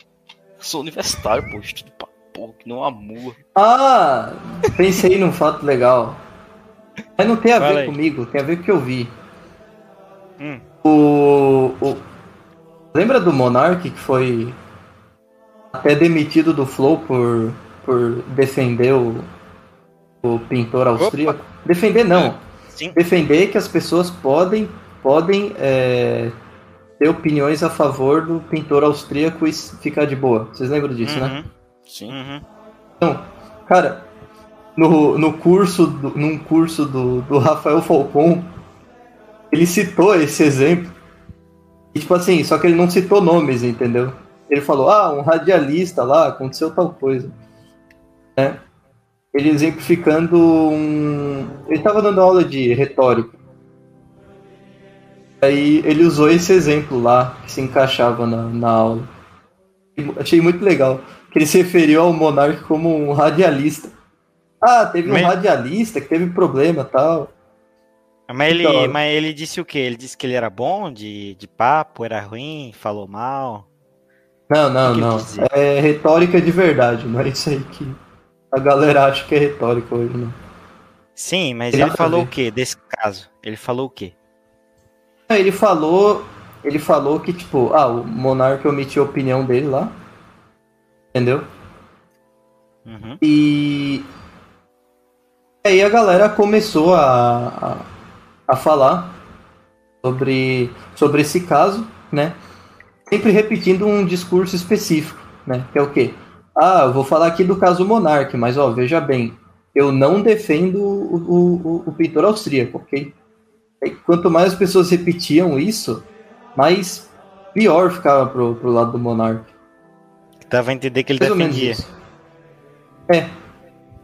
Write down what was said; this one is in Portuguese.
Eu sou universitário, pô. Estudo pra porra, que não mula. Ah, pensei num fato legal. Mas não tem a Fala ver aí. comigo, tem a ver com o que eu vi. Hum. O, o- Lembra do Monark que foi até demitido do Flow por, por defender o, o pintor austríaco? Defender não. Sim. Defender que as pessoas podem, podem é, ter opiniões a favor do pintor austríaco e ficar de boa. Vocês lembram disso, né? Sim. uhum. Então, cara, no, no curso, do, num curso do, do Rafael Falcon, ele citou esse exemplo. E, tipo assim, só que ele não citou nomes, entendeu? Ele falou, ah, um radialista lá, aconteceu tal coisa. Né? Ele exemplificando um. Ele tava dando aula de retórica. Aí ele usou esse exemplo lá, que se encaixava na, na aula. Achei muito legal. Que ele se referiu ao monarca como um radialista. Ah, teve um Mas- radialista que teve problema tal. Mas ele, Então- mas ele disse o quê? Ele disse que ele era bom de, de papo, era ruim, falou mal. Não, não, não. É retórica de verdade, não é isso aí que a galera acha que é retórica hoje, não. Sim, mas ele falou ver. o quê desse caso? Ele falou o quê? Ele falou, ele falou que, tipo, ah, o monarca omitiu a opinião dele lá. Entendeu? Uhum. E aí a galera começou a, a, a falar sobre, sobre esse caso, né? Sempre repetindo um discurso específico, né? Que é o quê? Ah, eu vou falar aqui do caso Monark, mas ó, veja bem, eu não defendo o, o, o- pintor austríaco, ok? E quanto mais as pessoas repetiam isso, mais pior ficava pro, pro lado do Monark. Dava a entender que ele Mais defendia. É,